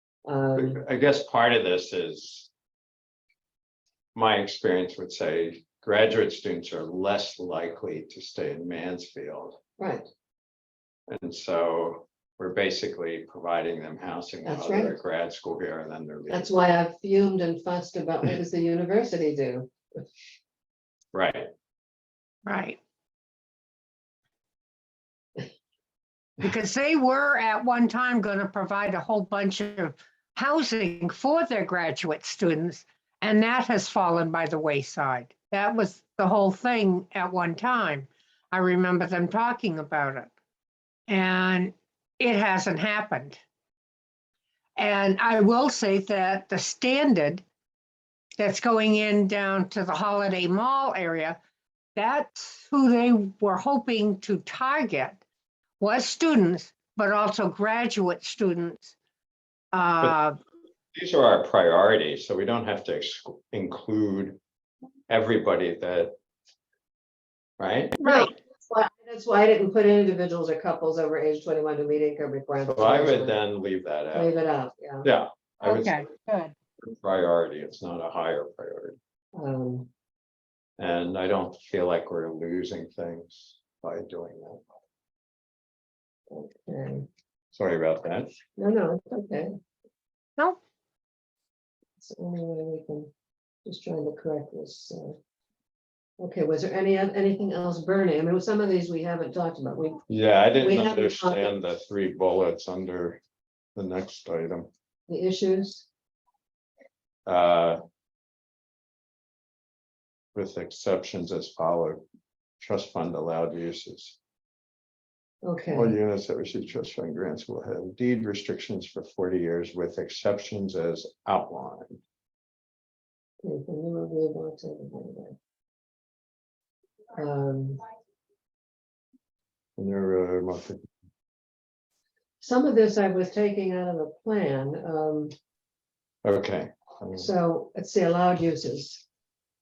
Um, I guess part of this is. My experience would say graduate students are less likely to stay in Mansfield. right, And so we're basically providing them housing while That's they're right. at grad school here and then they're leaving. that's why I fumed and fussed about what does the university do? Right, right. Because they were at one time going to provide a whole bunch of housing for their graduate students, and that has fallen by the wayside. That was the whole thing at one time. I remember them talking about it. And it hasn't happened. And I will say that the standard that's going in down to the Holiday Mall area, that's who they were hoping to target was students, but also graduate students. Uh, these are our priorities, so we don't have to ex- include everybody that. Right, right, That's why- That's why I didn't put individuals or couples over age twenty-one to meet income so requirements. I would then leave that out. Leave it out, yeah. Yeah. I would say okay, good. priority, it's not a higher priority. Um, And I don't feel like we're losing things by doing that. okay. Sorry about that. No, no, it's okay. No. It's the only way we can, just trying to correct this, so. Okay, was there any, oth- anything else burning? I mean, some of these we haven't talked about, we, Yeah, I We didn't haven't understand the three bullets under the next item. the issues. Uh, With exceptions as followed, trust fund allowed uses. Okay, All units that receive trust fund grants will have deed restrictions for forty years with exceptions as outlined. okay, so you will be able to do that. Um, And there are monthly Some of this I was taking out of the plan, um, Okay. um, so let's see, allowed uses.